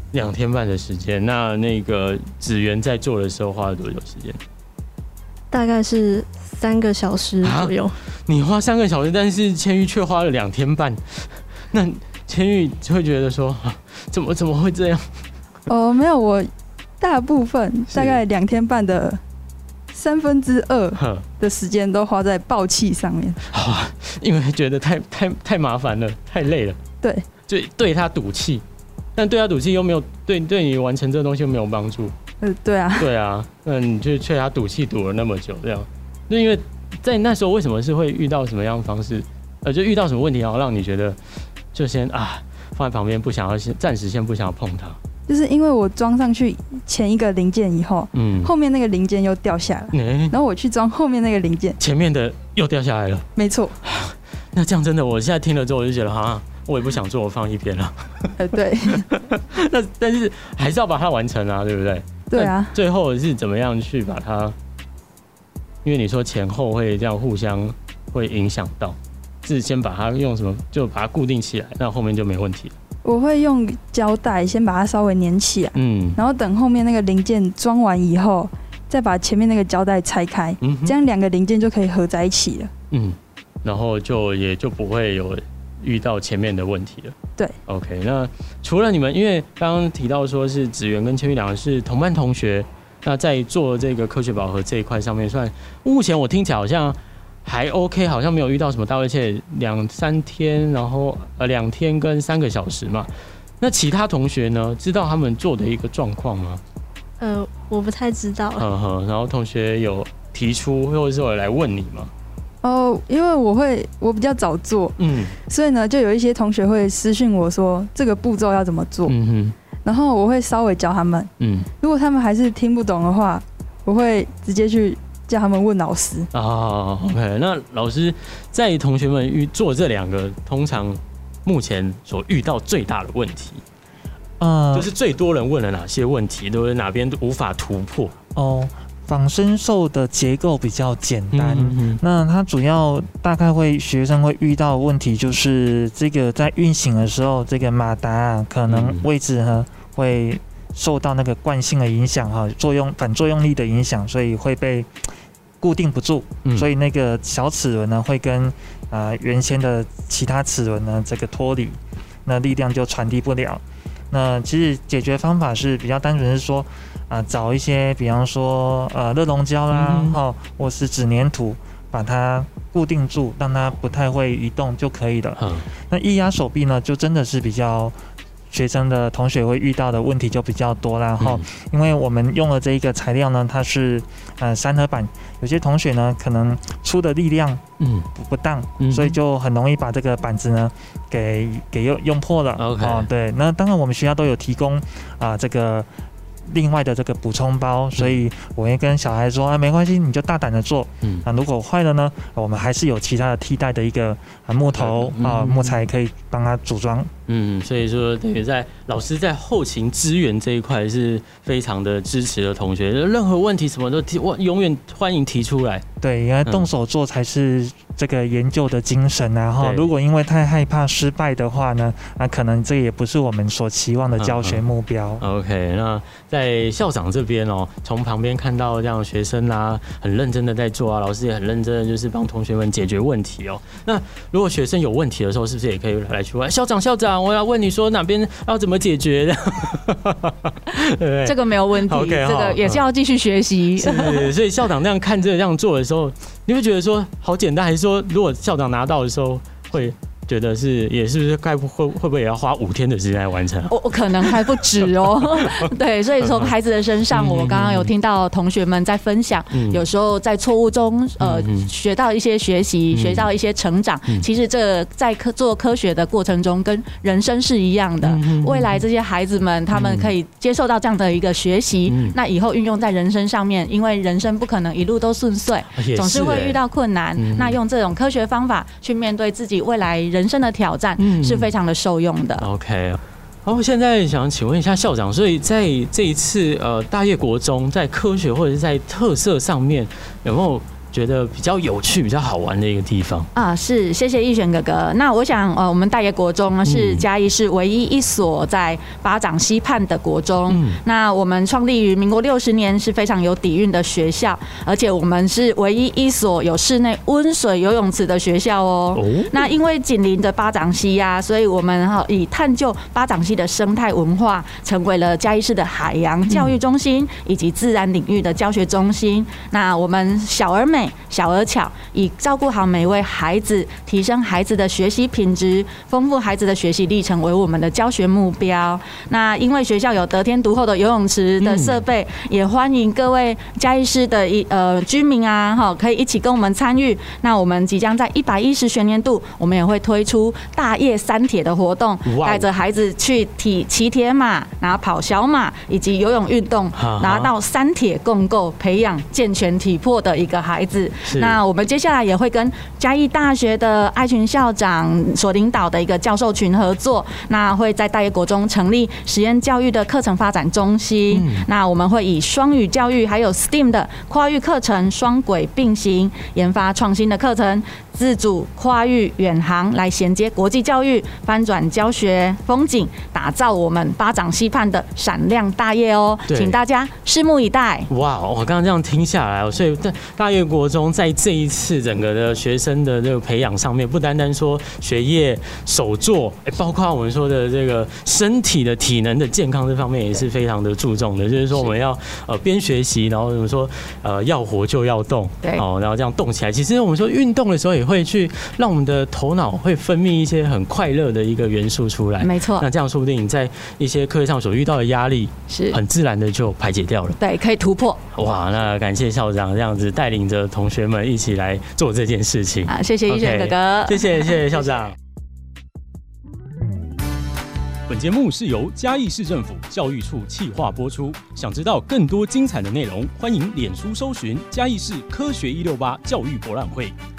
两天半的时间。那那个子源在做的时候花了多久时间？大概是三个小时啊左右。你花三个小时，但是千玉却花了两天半。 那千玉就会觉得说，啊怎么怎么会这样？ 哦，没有，我大部分是大概两天半的三分之二呵的时间都花在爆气上面。好啊，因为觉得太太太麻烦了，太累了。对，就对他赌气，但对他赌气又没有对对你完成这个东西又没有帮助。 呃，对啊，对啊，那你就劝他赌气赌了那么久，这样，那因为在那时候为什么是会遇到什么样的方式，呃，就遇到什么问题，然后让你觉得就先啊放在旁边，不想要先暂时先不想要碰它，就是因为我装上去前一个零件以后，嗯，后面那个零件又掉下来，诶然后我去装后面那个零件，前面的又掉下来了，没错，那这样真的，我现在听了之后我就觉得啊，我也不想做，我放一边了， 呃，对，那但是还是要把它完成啊，对不对？对啊，那最后是怎么样去把它？因为你说前后会这样互相会影响到，是先把它用什么就把它固定起来，那后面就没问题了。我会用胶带先把它稍微粘起来，嗯然后等后面那个零件装完以后，再把前面那个胶带拆开，嗯哼，这样两个零件就可以合在一起了。嗯，然后就也就不会有遇到前面的问题了。对，OK，那除了你们，因为刚刚提到说是子源跟千玉两个是同班同学，那在做这个科学饱和这一块上面算，目前我听起来好像还 OK，好像没有遇到什么大问题，而且两三天，然后呃两天跟三个小时嘛。那其他同学呢？知道他们做的一个状况吗？呃呃，哦我不太知道，嗯嗯哼，然后同学有提出，或者是有来问你吗？哦，因为我会我比较早做，嗯所以呢，就有一些同学会私讯我说这个步骤要怎么做，嗯哼然后我会稍微教他们。嗯如果他们还是听不懂的话，我会直接去叫他们问老师。啊，OK。那老师在同学们遇做这两个，通常目前所遇到最大的问题，呃，就是最多人问了哪些问题，都是哪边无法突破。哦，仿生兽的结构比较简单。嗯那它主要大概会学生会遇到的问题就是这个在运行的时候，这个马达、啊、可能嗯位置呢会受到那个惯性的影响哈，作用反作用力的影响，所以会被固定不住，嗯所以以那个小齿轮呢会跟呃原先的其他齿轮呢这个脱离，那力量就传递不了。那其实解决方法是比较单纯，是说啊、找一些比方说呃热熔胶啦嗯，哦、或是纸粘土，把它固定住，让它不太会移动就可以了。嗯那一压手臂呢，就真的是比较学生的同学会遇到的问题就比较多啦。嗯哈、因为我们用了这一个材料呢，它是呃三合板，有些同学呢可能出的力量嗯不不当，嗯所以就很容易把这个板子呢给给用用破了。哦 OK 对，那当然我们学校都有提供啊、这个。另外的这个补充包，所以我会跟小孩说啊，没关系，你就大胆的做，嗯啊，如果坏了呢，我们还是有其他的替代的一个啊木头嗯啊木材可以帮它组装。嗯，所以说等于在老师在后勤支援这一块是非常的支持的同学，任何问题什么都提，我永远欢迎提出来。对，因为嗯动手做才是这个研究的精神啊哈。对如果因为太害怕失败的话呢，那可能这也不是我们所期望的嗯教学目标。 OK，那在校长这边哦，从旁边看到这样的学生啊，很认真的在做啊，老师也很认真的就是帮同学们解决问题哦。那如果学生有问题的时候，是不是也可以来去问校长？校长，我要问你说哪边要怎么解决的？对不对这个没有问 题 OK，这好个也是要继续学习。是，所以校长那样看这个这样做的时候，你会觉得说好简单，还是说如果校长拿到的时候会觉得是也是不是该不会会不会也要花五天的时间来完成啊？ 我我可能还不止哦， 对，所以从孩子的身上，我刚刚有听到同学们在分享，嗯有时候在错误中，呃嗯嗯，学到一些学习，嗯学到一些成长嗯。其实这在科做科学的过程中，跟人生是嗯一样的。未来这些孩子们，他们可以接受到这样的一个学习嗯，那以后运用在人生上面，因为人生不可能一路都顺遂，也总是会欸遇到困难嗯。那用这种科学方法去面对自己未来人生的挑战嗯，是非常的受用的。 OK。好，哦我现在想请问一下校长，所以在这一次呃大业国中，在科学或者是在特色上面，有没有觉得比较有趣、比较好玩的一个地方？啊，是，谢谢逸璇哥哥。那我想，呃，我们大业国中呢是嗯嘉义市唯一一所在巴掌溪畔的国中。嗯那我们创立于民国六十年，是非常有底蕴的学校，而且我们是唯一一所有室内温水游泳池的学校哦。哦，那因为紧邻着巴掌溪呀、所以我们哈以探究巴掌溪的生态文化，成为了嘉义市的海洋教育中心以及自然领域的教学中心。那我们小而美、小而巧，以照顾好每一位孩子，提升孩子的学习品质，丰富孩子的学习历程为我们的教学目标。那因为学校有得天独厚的游泳池的设备，嗯也欢迎各位嘉义市的一呃居民啊，哈，可以一起跟我们参与。那我们即将在一百一十学年度，我们也会推出大业三铁的活动哇哦，带着孩子去体骑铁马，然后跑小马以及游泳运动啊哈哈，拿到三铁共构，培养健全体魄的一个孩子。是那我们接下来也会跟嘉义大学的爱群校长所领导的一个教授群合作，那会在大业国中成立实验教育的课程发展中心。嗯那我们会以双语教育还有 STEAM 的跨域课程双轨并行，研发创新的课程，自主跨域远航来衔接国际教育，翻转教学风景，打造我们巴掌溪畔的闪亮大业哦！对请大家拭目以待。哇，我刚刚这样听下来哦，所以在大业国中在这一次整个的学生的这个培养上面，不单单说学业、手作，哎包括我们说的这个身体的体能的健康这方面也是非常的注重的。就是说我们要呃边学习，然后我们说呃要活就要动，对哦，然后这样动起来。其实我们说运动的时候也会去让我们的头脑会分泌一些很快乐的一个元素出来。没错那，这样说不定你在一些课业上所遇到的压力，是呃很自然的就排解掉了。对，可以突破。哇，那感谢校长这样子带领着同学们一起来做这件事情。啊，谢谢一选哥哥，谢谢，谢谢校长。本节目是由嘉义市政府教育处企划播出。想知道更多精彩的内容，欢迎脸书搜寻嘉义市科学一六八教育博览会。